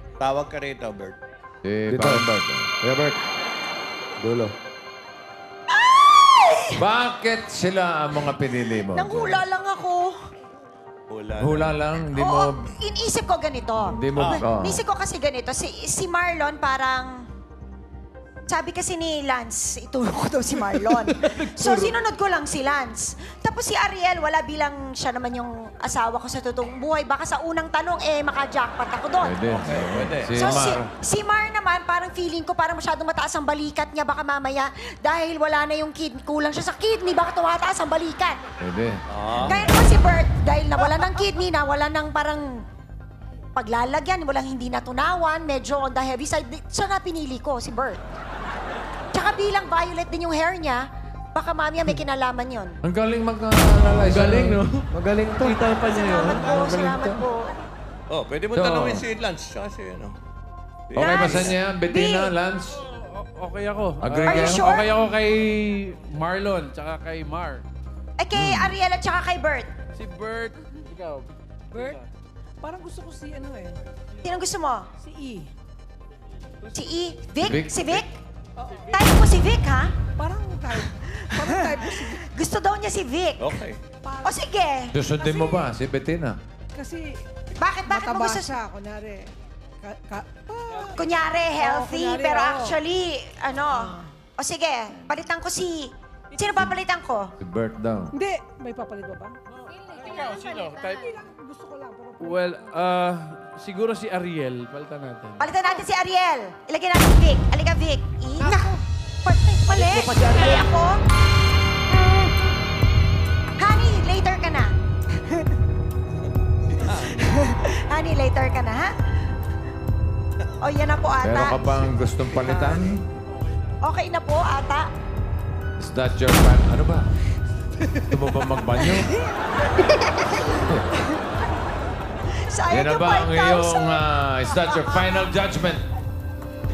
Tawag ka rito, Bert. Si Dito. Bert. Kuya Bert. Dulo. Bakit sila ang mga pinili mo? Nanghula lang ako. Hula. Hula lang, hindi mo... Oo, iniisip ko ganito. Hindi mo... oh. Iniisip ko kasi ganito. Si, si Marlon parang... Sabi kasi ni Lance, ituro ko daw si Marlon. so, sinunod ko lang si Lance. Tapos si Ariel, wala bilang siya naman yung asawa ko sa totoong buhay. Baka sa unang tanong, eh, maka-jackpot ako doon. Pwede. pwede. Si so, si, Mar. si Mar naman, parang feeling ko parang masyadong mataas ang balikat niya. Baka mamaya, dahil wala na yung kidney, kulang siya sa kidney, baka tumataas ang balikat. Pwede. Ah. Kaya naman si Bert, dahil nawala ng kidney, nawala ng parang paglalagyan, walang hindi natunawan, medyo on the heavy side, siya na pinili ko, si Bert. Tsaka bilang violet din yung hair niya, baka mamaya may kinalaman yon. Ang galing mag-analyze. Galing, no? Magaling to. Kita pa niya yun. Salamat po, salamat po. Oh, pwede mo So- tanungin si Lance. Tsaka si ano. Okay ba sa niya? Bettina, B. Lance? O- okay ako. Agree Are you kayo? sure? Okay ako kay Marlon, tsaka kay Mar. Eh kay Ariel at tsaka kay Bert. Si Bert, Ikaw. Bert? Parang gusto ko si ano eh. Sino gusto mo? Si E. Si E? Vic? Vic? Si Vic? Type mo si Vic, ha? Parang type. Parang type ko si Vic. Gusto daw niya si Vic. Okay. O sige. Susundin mo ba si Bettina? Kasi Bakit, bakit mo mataba gusto siya, kunyari. Ka, ka, Kunyari, healthy, kunyari, pero oo. actually, ano, o sige, palitan ko si... Sino papalitan ko? Si Bert daw. Hindi. May papalit ba ba? Ikaw, sino? Type? Gusto ko lang. Pero Well, ah, siguro si Ariel. Palitan natin. Palitan natin si Ariel. Ilagay natin si Vic. Alika, Vic. I. Naku! Mali. Mali ako. Honey, later ka na. Honey, later ka na, ha? O, yan na po Meron ka ata. bang gustong palitan? Okay na po ata. Is that your plan? Ano ba? Gusto mo ba magbanyo? Sayang Yan na yung ba ang 5,000. iyong... ah, is that your final judgment?